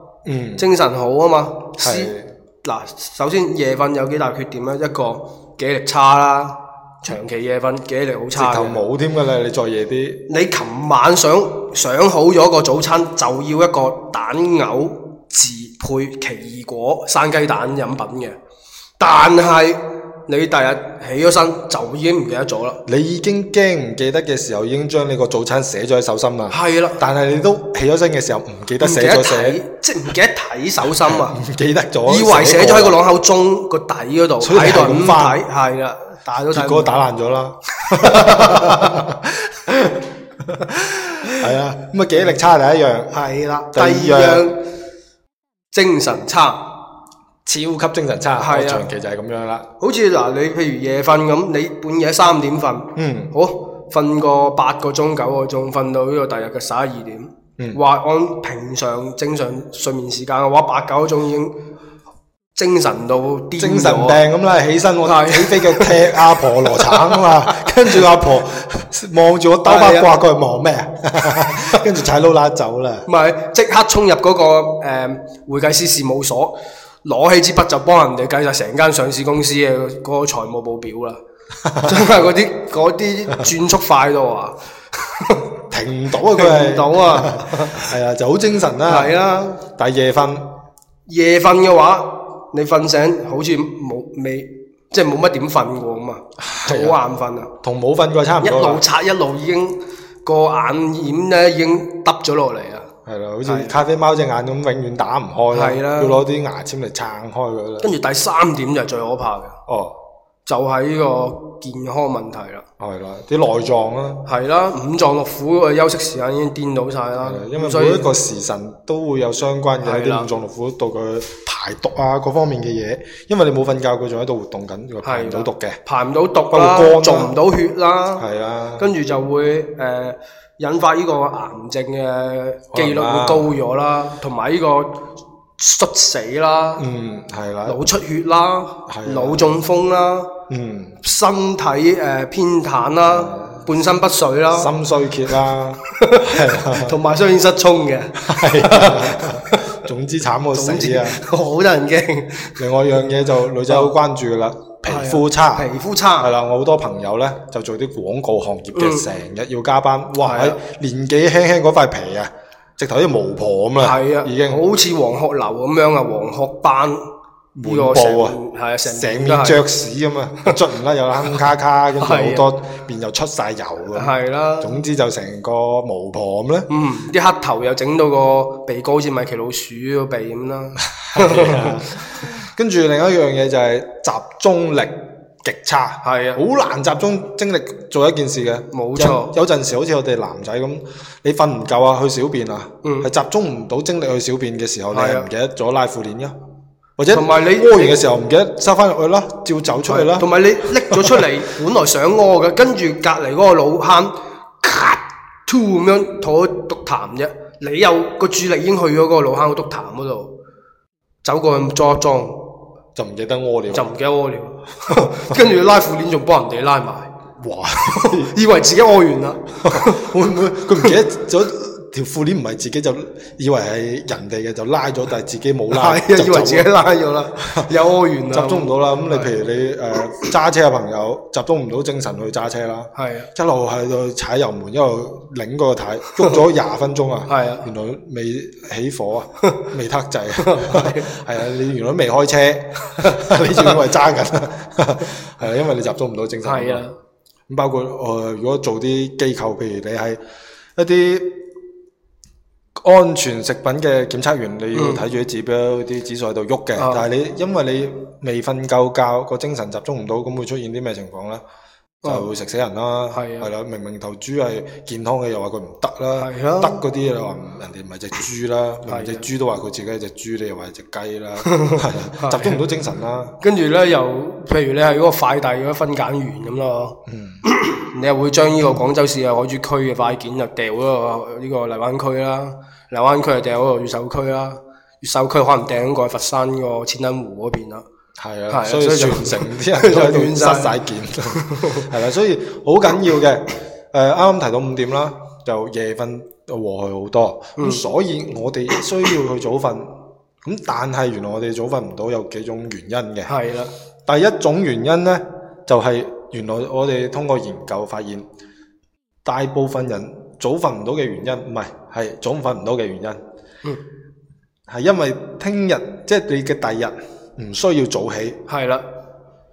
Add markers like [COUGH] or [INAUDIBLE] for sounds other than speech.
嗯，精神好啊嘛。係思嗱，首先夜瞓有幾大缺點咧？一個記憶力差啦，長期夜瞓記憶力好直差嘅頭冇添㗎啦，你再夜啲，你琴晚想想好咗個早餐，就要一個蛋牛治配奇異果生雞蛋飲品嘅，但係你第日起咗身就已經唔記得咗啦。你已經驚唔記得嘅時候，已經將你個早餐寫咗喺手心啦。係啦，但係你都起咗身嘅時候唔記唔得記寫得咗寫睇，，即係唔記得睇手心 [LAUGHS] 啊，唔記得咗，以為寫咗喺個過朗口中個底嗰度，所以你喺度係咁咁翻睇，係啦，打咗睇結唔果到打爛咗 [LAUGHS] 啦。係啊，咁啊記憶力差係第一樣，係啦。第第二二樣精神差。超級精神差，係啊我長期就係咁樣啦。好似嗱，你譬如夜瞓咁，你半夜三點瞓，嗯，好瞓個八個鐘九個鐘，瞓到呢個第日嘅十一二點，嗯話、按平常正常睡眠時間嘅話，八九個鐘已經精神到癲咗精神病咁啦，起身我起飛腳踢阿婆羅橙啊 [LAUGHS] 嘛，跟住阿婆望住我兜巴掛過去望咩啊， [LAUGHS] 跟住踩撈啦走啦。唔係即刻衝入嗰、個誒、會計師事務所，攞起支筆就幫人哋計晒成間上市公司嘅嗰個財務報 [LAUGHS] 表啦，真係嗰啲嗰啲轉速快到 [LAUGHS] 啊，停唔到啊！佢停係唔到啊，係 [LAUGHS] 啊，就好精神啦。係啊。但係夜瞓夜瞓嘅話，你瞓醒好似冇未，即係冇乜點瞓過咁啊，就好係眼瞓啊，同冇瞓過差唔一多路啦。刷一路已經個眼掩咧已經耷咗落嚟啊啦，係啦，好似咖啡貓隻眼咁，永遠打唔開啦。係啦要攞啲牙籤嚟撐開佢啦。跟住第三點就係最可怕嘅，哦，就係、呢個健康問題啦，係啦，啲內臟啦，係啦，五臟六腑嘅休息時間已經顛倒晒啦係啦，因為嗯咁所以每一個時辰都會有相關嘅係啲啦五臟六腑到佢排毒啊，各方面嘅嘢。因為你冇瞓覺，佢仲喺度活動緊，佢排唔到毒嘅。排唔到毒包括肝啊啦，啦做唔到血啦，係啊，跟住就會誒、呃引發呢個癌症嘅機率會高咗啦，同埋呢個摔死啦、嗯，係啦，腦出血啦係啊、腦中風啦、嗯，身體誒、呃偏袒啊啦、半身不遂啦，心衰竭 [LAUGHS] 啦，係啦，同埋雙肩失聰嘅，係啊，總之慘過總 [LAUGHS] 死之啊！好得人驚。另外一樣嘢就女仔好關注噶啦，皮啊膚差皮膚啊係差，啦。我好多朋友咧就做啲廣告行業嗯嘅，成日要加班，哇！係啊年紀輕輕嗰塊皮啊，直頭好似巫婆咁啦，係啊，已經好似黃鶴樓咁樣啊，黃鶴斑呢滿個成布啊！係啊，成成面都面係着屎咁啊，捽完啦又坑卡卡，跟住 [LAUGHS] 係好啊多面又出晒油咁。係啊啦，。總之就成個巫婆咁咧嗯，啲黑頭又整到個鼻哥好似米奇老鼠個鼻咁 [LAUGHS] 啦，跟住另一樣嘢就係集中力極差，係啊，好難集中精力做一件事嘅。冇有錯，有陣時好似我哋男仔咁，你瞓唔夠啊，去小便啊，嗯係集中唔到精力去小便嘅時候，你係係啊唔記得咗拉褲鏈噶，或者同埋你屙完嘅時候唔記得收翻入去啦，照走出去啦。同埋你拎咗出 [LAUGHS] 嚟，本來想屙嘅，跟住隔離嗰個老坑咔 two 咁樣同我督痰啫，你又個注意力已經去咗嗰個老坑個督痰嗰度，走過去裝一裝，嗯就唔記得屙尿。就唔記得屙尿， [LAUGHS] 跟住拉褲鏈仲幫人哋拉埋，哇！ [LAUGHS] 以為自己屙完 [LAUGHS] 啦，會唔會佢唔記得咗條褲鏈唔係自己就以為係人哋嘅就拉咗，但係自己冇拉， [LAUGHS] 係啊，就以為自己走拉咗啦，又屙完啊啦， [LAUGHS] 集中唔到啦。咁你譬如你誒揸車嘅朋友集中唔到精神去揸車啦，係啊，一路喺度踩油門，一路擰嗰 [LAUGHS] 個軚，喐咗廿分鐘啊！係啊原來未起 [LAUGHS] 火啊，未撻掣啊，係啊！你原來未開 [LAUGHS] 車，你仲以為揸緊啊？係啊，因為你集中唔到精神。係啊。咁包括誒、呃如果做啲機構，譬如你係一啲安全食品嘅檢測員，你要睇住啲指標、啲指數喺度喐嘅。啊但係你因為你未瞓夠覺，個精神集中唔到，咁會出現啲咩情況咧？就會食死人啦，啊係啊係啦，明明頭豬係健康嘅，又話佢唔得啦，係啊得嗰啲又話唔人哋唔係只豬啦，明明係只啊豬都話佢自己係只豬，你又話係只雞 [LAUGHS] 啦，係啊集中唔到精神啦，跟住咧，又譬如你係嗰個快遞嗰個分揀員咁咯，嗯 [COUGHS] 你又會將呢個廣州市嘅啊海珠區嘅快件就掉咗落呢個荔灣區啦，荔灣區就掉咗落越秀區啦，越秀區可能掟過去佛山個千燈湖嗰邊啦。係係啊，啊所以所以就全城啲人 [LAUGHS] 都喺度亂失晒晒件，係啦，所以好緊要嘅。誒啱啱提到五點啦，就夜瞓和去好多，咁、所以我哋需要去早瞓。咁但係原來我哋早瞓唔到有幾種原因嘅。係啦，第一種原因呢，就係、原來我哋通過研究發現，大部分人早瞓唔到嘅原因，唔係係早瞓唔到嘅原因，嗯係因為聽日即係你嘅第日唔需要早起。係啦，